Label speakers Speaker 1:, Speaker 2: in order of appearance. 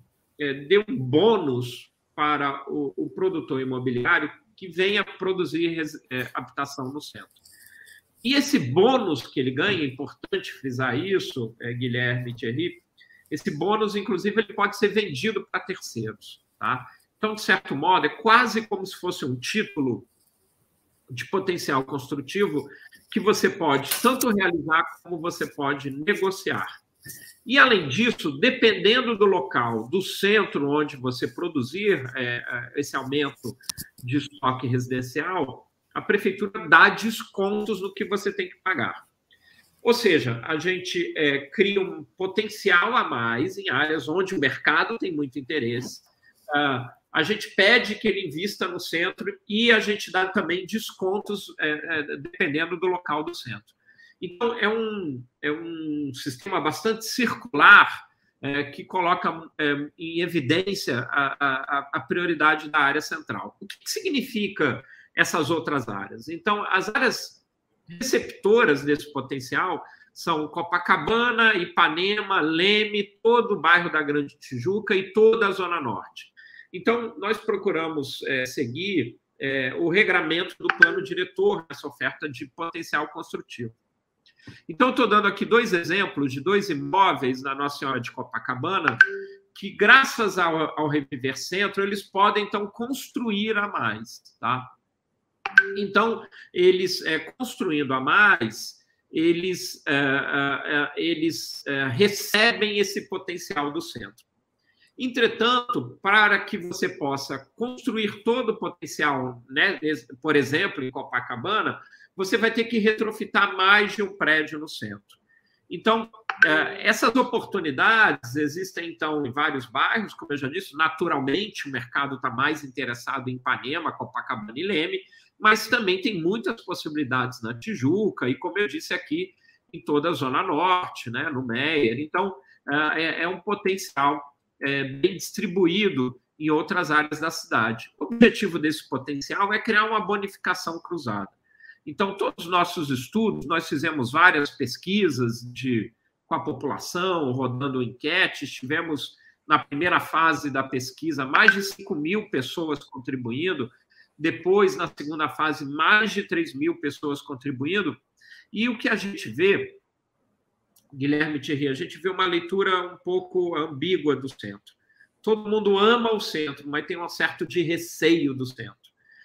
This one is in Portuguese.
Speaker 1: é, dê um bônus para o, o, produtor imobiliário que venha produzir é, habitação no centro. E esse bônus que ele ganha, é importante frisar isso, é, Guilherme Thierry, esse bônus, inclusive, ele pode ser vendido para terceiros. Tá? Então, de certo modo, é quase como se fosse um título de potencial construtivo que você pode tanto realizar como você pode negociar. E, além disso, dependendo do local, do centro onde você produzir é, é esse aumento de estoque residencial, a prefeitura dá descontos no que você tem que pagar. Ou seja, a gente é, cria um potencial a mais em áreas onde o mercado tem muito interesse. Uh, a gente pede que ele invista no centro e a gente dá também descontos é, é, dependendo do local do centro. Então, é um, é um sistema bastante circular é, que coloca é, em evidência a, a, a, prioridade da área central. O que, que significa essas outras áreas? Então, as áreas receptoras desse potencial são Copacabana, Ipanema, Leme, todo o bairro da Grande Tijuca e toda a Zona Norte. Então, nós procuramos é, seguir é, o regramento do plano diretor nessa oferta de potencial construtivo. Então, estou dando aqui dois exemplos de dois imóveis na Nossa Senhora de Copacabana, que, graças ao, ao Reviver Centro, eles podem, então, construir a mais. Tá? Então, eles, é, construindo a mais, eles, é, é, é eles é, recebem esse potencial do centro. Entretanto, para que você possa construir todo o potencial, né, por exemplo, em Copacabana, você vai ter que retrofitar mais de um prédio no centro. Então, é, essas oportunidades existem, então, em vários bairros, como eu já disse, naturalmente o mercado está mais interessado em Ipanema, Copacabana e Leme, mas também tem muitas possibilidades na Tijuca e, como eu disse aqui, em toda a Zona Norte, né, no Meier. Então, é, é um potencial é, bem distribuído em outras áreas da cidade. O objetivo desse potencial é criar uma bonificação cruzada. Então, todos os nossos estudos, nós fizemos várias pesquisas de, com a população, rodando enquetes, tivemos na primeira fase da pesquisa mais de 5 mil pessoas contribuindo, depois, na segunda fase, mais de 3 mil pessoas contribuindo, e o que a gente vê Guilherme Thierry, a gente vê uma leitura um pouco ambígua do centro. Todo mundo ama o centro, mas tem um certo de receio do centro.